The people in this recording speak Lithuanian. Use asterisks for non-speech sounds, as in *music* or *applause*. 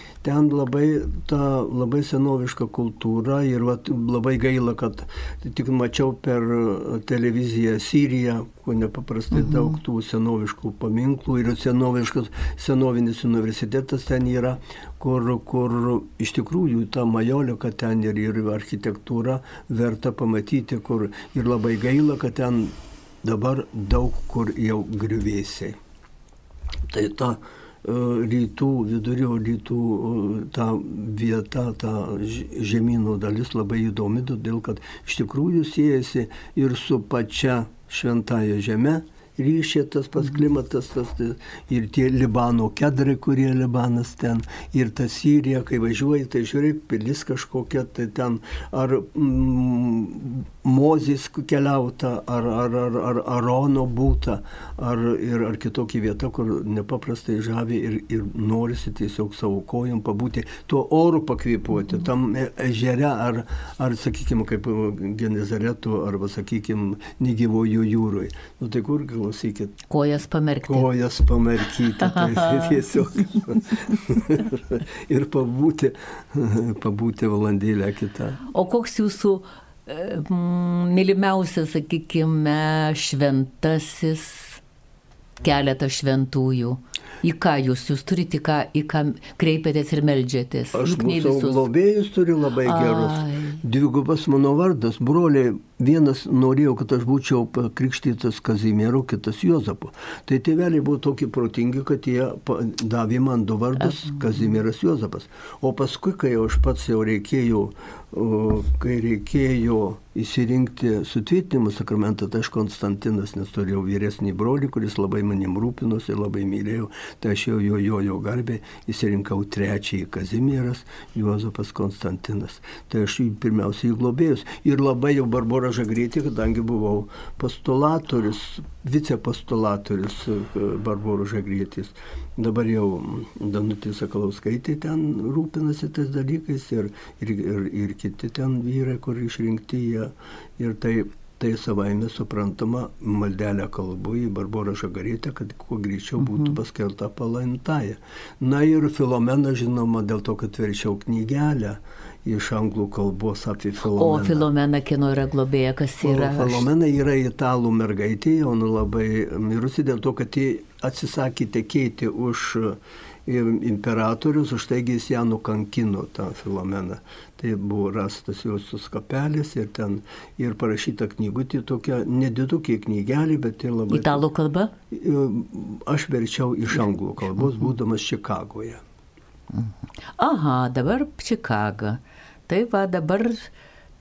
Ten labai ta labai senoviška kultūra ir vat, labai gaila, kad tik mačiau per televiziją Siriją, kur nepaprastai mhm. daug tų senoviškų paminklų ir senoviškas senovinis universitetas ten yra, kur, kur iš tikrųjų ta majolika ten ir, ir architektūra verta pamatyti, kur ir labai gaila, kad ten dabar daug kur jau griuvėsiai. Tai ta rytų, vidurio rytų e, ta vieta, ta žemynų dalis labai įdomi, todėl kad iš tikrųjų siejasi ir su pačia šventąją žemę, ryšė tas pats mhm. klimatas, tas, tas, ir tie Libano kedrai, kurie Libanas ten, ir ta Sirija, kai važiuoji, tai žiūri, pilis kažkokia, tai ten ar mm, Mozės keliauta, ar, ar, ar, ar Arono būta, ar, ir, ar kitokia vieta, kur nepaprastai žavi ir, ir norisi tiesiog savo kojom pabūti, tuo oru pakvėpuoti, mhm. tam e, ežere, ar, ar sakykime, kaip Genizaretu, arba, sakykime, negyvojų jūroje. Nu tai kur klausykit. Kojas pamerkti. Kojas pamerkyti. Tai *laughs* tiesiog. *laughs* ir pabūti, *laughs* pabūti valandėlę kitą. O koks jūsų e, mylimiausias, sakykime, šventasis keletas šventųjų? Į ką jūs, jūs turite, ką, į ką kreipiatės ir melžiatės? Aš mūsų globėjus turiu labai gerus. Ai. Dvigubas mano vardas, broliai, vienas norėjo, kad aš būčiau krikštytas Kazimiero, kitas Jozapu. Tai tėveliai buvo tokie protingi, kad jie davė man du vardus - Kazimieras Jozapas. O paskui, kai aš pats jau reikėjau kai reikėjo įsirinkti sutvirtinimo sakramentą, tai aš Konstantinas, nes turėjau vyresnį brolį, kuris labai manim rūpinosi, labai mylėjau, tai aš jau jo, jo, jo garbė įsirinkau trečiąjį Kazimieras, Juozapas Konstantinas. Tai aš pirmiausiai globėjus. Ir labai jau Barbara Žagrytė, kadangi buvau postulatorius, vicepostulatorius Barbaro Žagrytis. Dabar jau Danutė Sakalauskaitė ten rūpinasi tais dalykais ir, ir, ir, ir kiti ten vyrai, kur išrinkti jie. Ir tai, tai savaime suprantama, maldelę kalbu į Barborą Žagarytę, kad kuo greičiau būtų mhm. paskelta palaimtaja. Na ir Filomena, žinoma, dėl to, kad verčiau knygelę iš anglų kalbos apie Filomeną. O Filomena kino yra globėja, kas yra? O Filomena yra italų mergaitė, jau nu labai mirusi dėl to, kad ji atsisakė tekėti už imperatorius, už taigi jis ją nukankino, tą Filomeną. Tai buvo rastas jos kapelis ir ten ir parašyta knygutė tokia, nedidukė knygelė, bet tai labai... Italų kalba? Aš verčiau iš anglų kalbos, būdamas Čikagoje. Aha, dabar Čikaga. Tai va dabar